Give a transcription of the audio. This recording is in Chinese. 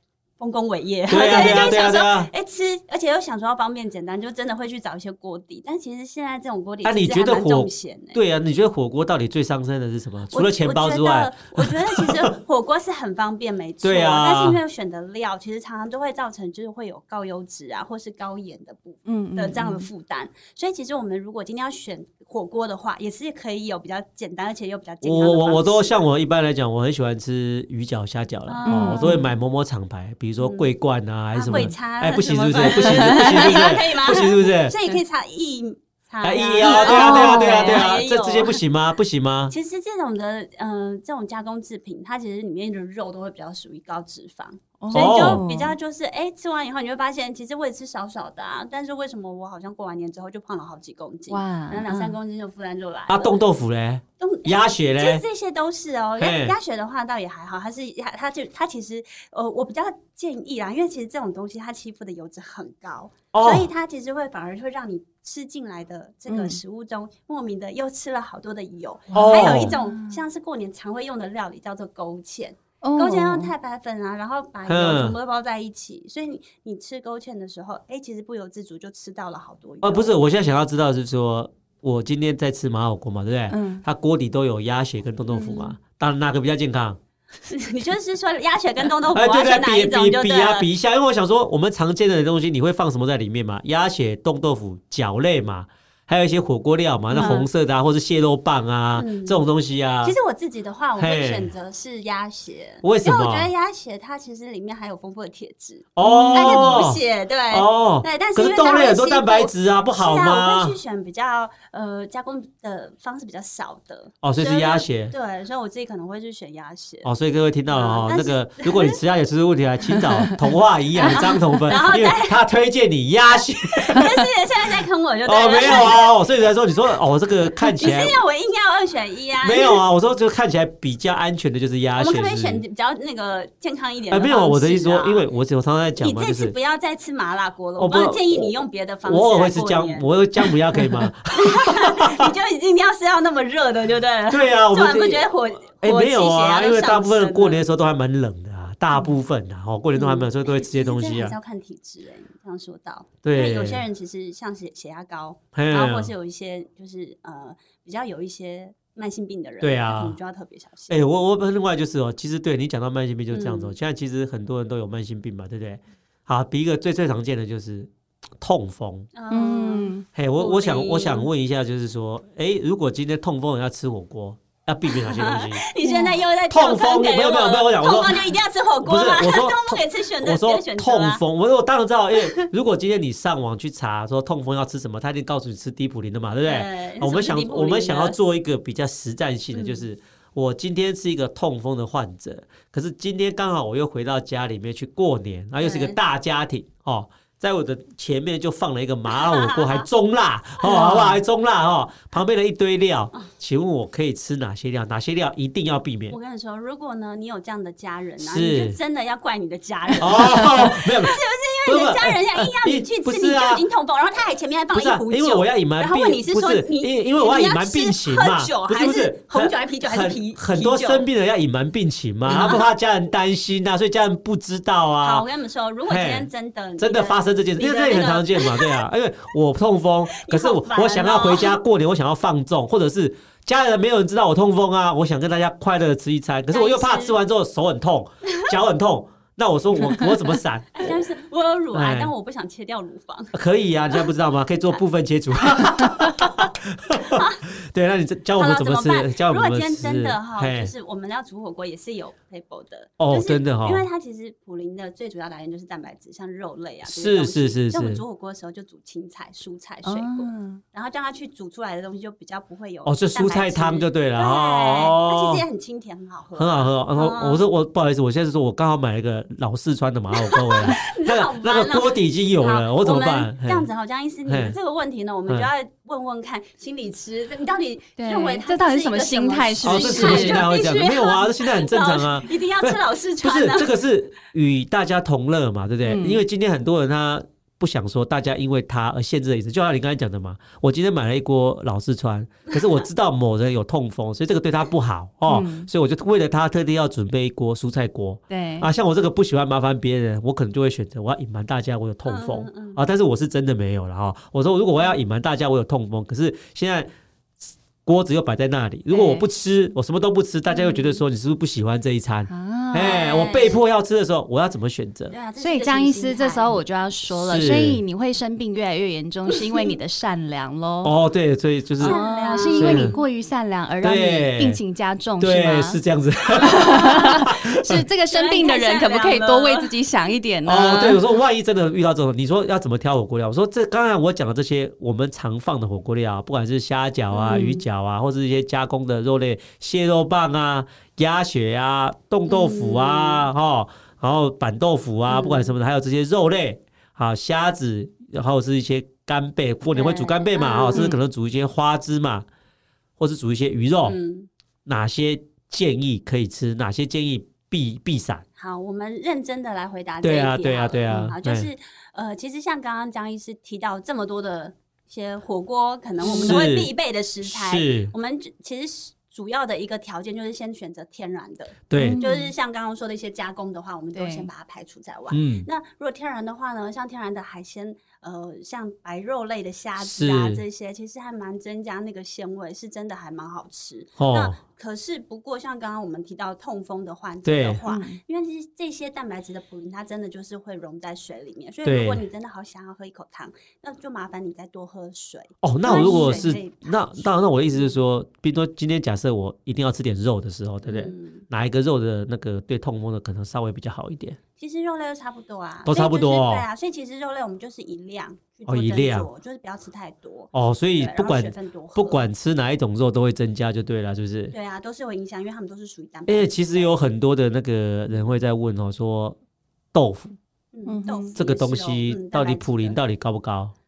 丰功伟业，对 啊对啊就对啊想对说。啊。哎、吃，而且又想说要方便简单，就真的会去找一些锅底。但其实现在这种锅底啊其你实觉还得蛮火重咸的、对啊，你觉得火锅到底最伤身的是什么？除了钱包之外，我觉得，我 觉得其实火锅是很方便，没错。对啊但是因为选的料，其实常常都会造成就是会有高油脂啊，或是高盐的部嗯的这样的负担。所以其实我们如果今天要选火锅的话，也是可以有比较简单而且又比较健我康的我我我方式都像我一般来讲，我很喜欢吃鱼饺、虾饺了、嗯哦，我都会买某某厂牌，比如说桂冠啊，还是啊什么贵。餐，哎，不行是什不么是？不饭行是不行是不 可以是？吗？不行是不是？所以可以查一。它哎呀，呀，对 啊，对啊，对啊，对啊，也这有这些不行吗？不行 吗？哎其实这种的，嗯、这种加工制品，它其实里面的肉都会比较属于高脂肪，哦所以就比哦较就是，哎、吃完以后你会发现，其实我也吃少少的、啊，但是为什么我好像过完年之后就胖了好几公斤？哇可能两三公斤就负担就来了。嗯啊，冻豆腐嘞，动鸭血其实嘞，这些都是哦，鸭嘿鸭血的话倒也还好，它是它它就它其实呃，我比较建议啦，因为其实这种东西它欺负的油脂很高，所以哦，它其实会反而会让你吃进来的这个嗯食物中、莫名的又吃了好多的油。哦还有一种像是过年常会用的料理叫做勾芡，哦勾芡哦用太白粉啊，然后把油全部都包在一起，所以你你吃勾芡的时候，哎，其实不由自主就吃到了好多油。呃，不是，我现在想要知道的是说，我今天在吃麻火锅嘛，对不对？嗯，它锅底都有鸭血跟冻豆腐嗯嘛，当然哪个比较健康？ 你就是说鸭血跟 东 东腐哎，要对选哪一对，种比就比比对啊了。比一下，因为我想说，我们常见的东西你会放什么在里面嘛？鸭血、冻豆腐、饺类嘛，还有一些火锅料嘛，那嗯红色的啊，或是蟹肉棒啊嗯这种东西啊其。实我自己的话，我嘿会选择是鸭血，为什么因为我觉得鸭血它其实里面含有丰富的铁质，哦，但是补血，对。哦，对但是可因是为豆它类会很多吸蛋白附质啊，不好是啊，我吗会去？选比较呃加工的方式比较少的，哦，所以是所以鸭我血。对，所以我自己可能会去选鸭血。哦，所以各位听到了哦，嗯那但是个如果你吃鸭血出问题来，请找童话营养张同芬 然后，再因为他推荐你鸭血。但是现在在坑我就 对哦，了，没有啊，哦所以才说你说哦，这个看你起是来因为我硬要二选一 啊？没有啊，我说就看起来比较安全的就是鸭我血。们可不可以是选不是比较那个健康一点呃，没的方式啊？有，我的意思说，因为我只有常常在讲你嘛，这就次是不要再吃麻辣锅了，哦我不帮你建议你用别的方式。我偶尔会吃姜，我会姜母鸭可以 吗？你就一定要是要那么热的，就对 了。对啊，我这们碗不觉得火？哎火气没有血压啊，都因为上大部分升过了嗯年的时候都还蛮冷的啊，大部分啊，哦，过年都还蛮，所以都会吃些东其西实还是啊要。看体质哎、你这样说到，因为对，啊有些人其实像血血压高，嘿，然后或是有一些就是呃比较有一些慢性病的人，对啊你就要特别小心。哎、我我另外就是哦，其实对你讲到慢性病就是这样子、哦。嗯现在其实很多人都有慢性病嘛，对不对？好，第一个最最常见的就是痛风。嗯，嗯，嘿，我骨我想我龄想问一下，就是说，哎、如果今天痛风人要吃火锅，要避免哪些东 西？你现在又在痛风给没有没有我没有我想我说痛风就一定要吃火不锅是吗？ 我说痛痛风也吃选择我说选择痛啊。风，我说我当然知道，因为如果今天你上网去查说痛风要吃什么，他一定告诉你吃低普林的嘛，对不对？对我们想我们想要，哎什么是做一个比较实战性的，嗯就是我今天是一个痛风的患者，可是今天刚好我又回到家里面去过年，然后又是一个对大家庭嗯 哦。在我的前面就放了一个麻辣火锅，还中 辣哦，好不好？还中辣哦，旁边的一堆料，请问我可以吃哪些料？哪些料一定要避免哦我？跟你说，如果呢你有这样的家人啊，是你就真的要怪你的家 人。 哦，没有，因为不你是的家人家硬要你去不吃，是你啊就已经痛风，然后他还前面还放不了是、一啊，壶因为我酒。要隐瞒然病，后问你是不说是你因因为我你要隐要瞒吃病情嘛喝酒，不是不还是红很酒还是啤酒还是很啤很啤多酒生病的要隐瞒病情 嘛，他不怕家人担心啊呐、所以家人不知道好，啊我。跟你们说，如果今嘿天真的你真的 发生这件事，因为这也很常见嘛，对啊，因为我痛风，可是我你好烦哦我想要回家过年，我想要放纵，或者是家人没有人知道我痛风啊，我想跟大家快乐的吃一餐，可是我又怕但是吃完之后手很 痛，脚很痛，那我说我我怎么闪？哎但是我有乳哎癌，但我不想切掉乳房。可以啊，你现在不知道吗？可以做部分切 除。 对，那你这教我好们了，怎怎么吃？办？教我如果们怎么今天吃？真的哈，嘿就是我们要煮火锅也是有 table 的哦就是真的哈因为它其实普林的最主要来源就是蛋白质，像肉类啊，这是些东西是是所以我们是哦煮火锅的时候就煮青菜、蔬菜、水水果，果，然后叫它去煮出来的东西就比较不会有哦，就蔬蛋白菜质汤就对对，了它哦其实。也很清甜，很好喝。很好喝哦，然后嗯我说我不好意思，我现在是说我刚好买了一个老四川的麻辣火锅回来， 那个好烦那个哦锅底已经有了，好我怎么们办？这样子好，江医师，你的嘿这个问题呢，我们就要问问看心理师，你到底对认为他这到底是是什么一个心态嘿是哦，不这是什么心态会这样？没有啊，，这心态很必须正要常啊。一定要 不吃是 老四不川是啊，这个是与大家同乐嘛，对不对？嗯因为今天很多人他不想说大家因为他而限制的饮食，就像你刚才讲的嘛，我今天买了一锅老四川，可是我知道某人有痛风，所以这个对他不好哦，嗯所以我就为了他特地要准备一锅蔬菜锅。对啊，像我这个不喜欢麻烦别人，我可能就会选择我要隐瞒大家我有痛风、嗯嗯嗯啊，但是我是真的没有了哈、我说如果我要隐瞒大家我有痛风，可是现在锅子又摆在那里，如果哎我不吃，我什么都不吃，大家又觉得说你是不是不喜欢这一餐？啊哎、我被迫要吃的时候，我要怎么选择？对啊，这是所以一个张新医心师，这态时候我就要说了，是所以你会生病越来越严重，是因为你的善良喽。哦，对，所以就是、哦哦是因为是你过于善良而让对你病情加重，是对，吗？是这样子。是这个生病的人，原来可你太不可以善良多了为自己想一点呢？哦，对，我说万一真的遇到这种，你说要怎么挑火锅料？我说这刚才我讲的这些我们常放的火锅料啊，不管是虾饺啊、嗯鱼饺啊，或是一些加工的肉类，蟹肉棒啊、鸭血啊、冻豆腐啊，嗯哈、然后板豆腐啊，不管什么的，还有这些肉类，好虾子，然后是一些干贝，过年会煮干贝嘛，对哦，嗯甚至可能煮一些花枝嘛，或是煮一些鱼肉，嗯，哪些建议可以吃，哪些建议避避闪？好，我们认真的来回答这一对点啊好了。对啊对啊嗯好，就哎是呃，其实像刚刚张医师提到这么多的一些火锅，可能我们都会是必备的食材，是，我们只其实主要的一个条件就是先选择天然的，对嗯，就是像刚刚说的一些加工的话，我们都对先把它排除在外。嗯那如果天然的话呢，像天然的海鲜，呃，像白肉类的虾子啊是这些，其实还蛮增加那个鲜味，是真的还蛮好吃。哦那，可是不过像刚刚我们提到痛风的患者对的话，嗯因为这些这些蛋白质的嘌呤它真的就是会溶在水里面，所以对如果你真的好想要喝一口汤，那就麻烦你再多喝水。哦，那我如果水是可以排那出那那我的意思是说，比如说今天假设我一定要吃点肉的时候，对不对？嗯，哪一个肉的那个对痛风的可能稍微比较好一点？其实肉类都差不多啊，都差不多所以就哦是对啊，所以其实肉类我们就是一量去做哦一斟量酌，就是不要吃太多。哦，所以不对然后管水分多喝不管吃哪一种肉都会增加就对了，是不是？对啊，都是有影响，因为他们都是属于蛋白因质类。为其实有很多的那个人会在问哦，说豆腐嗯豆嗯腐这个也是东有西嗯到蛋底白质普林的到底高不高？